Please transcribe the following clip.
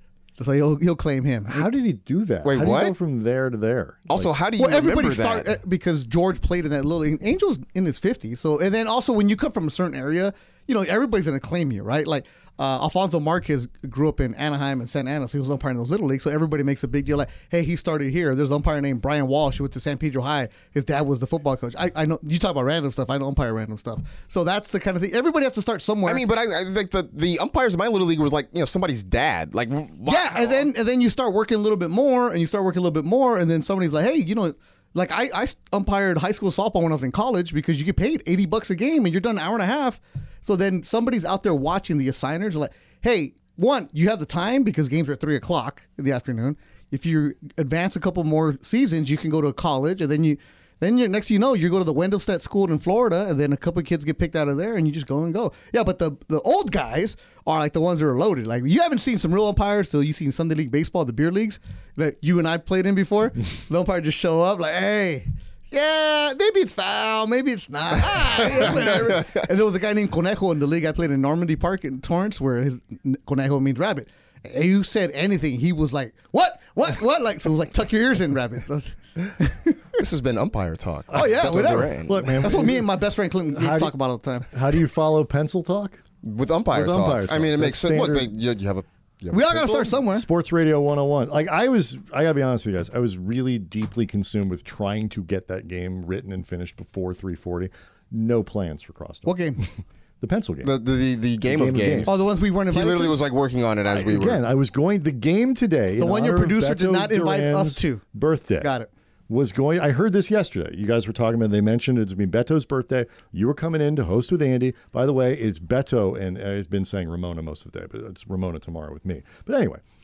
So he'll, he'll claim him. How did he do that? Wait, How what? Did he go from there to there? Also, how do you Well, everybody remember start that? uh, because George played in that little. and Angel's in his 50s, so and then also when you come from a certain area, you know everybody's gonna claim you, right? Like uh, Alfonso Marquez grew up in Anaheim and Santa Ana, so he was umpiring those little leagues. So everybody makes a big deal, like, hey, he started here. There's an umpire named Brian Walsh who went to San Pedro High. His dad was the football coach. I, I know you talk about random stuff. I don't umpire random stuff, so that's the kind of thing. Everybody has to start somewhere. I mean, but I, I think the the umpires in my little league was like you know somebody's dad. Like wow. Yeah, and then and then you start working a little bit more, and you start working a little bit more, and then somebody's like, hey, you know, like I, I umpired high school softball when I was in college because you get paid eighty bucks a game and you're done an hour and a half. So then somebody's out there watching the assigners, like, hey, one, you have the time because games are at three o'clock in the afternoon. If you advance a couple more seasons, you can go to college, and then you. Then you're, next, thing you know, you go to the Wendelstedt School in Florida, and then a couple of kids get picked out of there, and you just go and go. Yeah, but the the old guys are like the ones that are loaded. Like you haven't seen some real umpires till you've seen Sunday League baseball, the beer leagues that you and I played in before. the umpire just show up like, hey. Yeah, maybe it's foul, maybe it's not. Ah, yeah, whatever. and there was a guy named Conejo in the league I played in Normandy Park in Torrance, where his Conejo means rabbit. And you said anything, he was like, "What? What? What?" Like so, it was like tuck your ears in, rabbit. this has been umpire talk. Oh yeah, That's whatever. Duran. Look, man, That's what me and my best friend Clinton How do- talk about all the time. how do you follow pencil talk? with umpire, With talk. umpire I talk. mean, it That's makes sense. Look, they, standard- you, you have a you have We a all got to pencil. start somewhere. Sports Radio 101. Like I was I got to be honest with you guys. I was really deeply consumed with trying to get that game written and finished before 3:40. No plans for cross. What game? The pencil game. the the, the, the game of game of games. games. Oh, the ones we weren't He invited. literally to? was like working on it as we Again, were. I was going the game today. The in one your honor of producer did Beto not invite us Duran's to. Birthday. Got it. Was going. I heard this yesterday. You guys were talking about. They mentioned it's been Beto's birthday. You were coming in to host with Andy. By the way, it's Beto, and uh, it's been saying Ramona most of the day, but it's Ramona tomorrow with me. But anyway,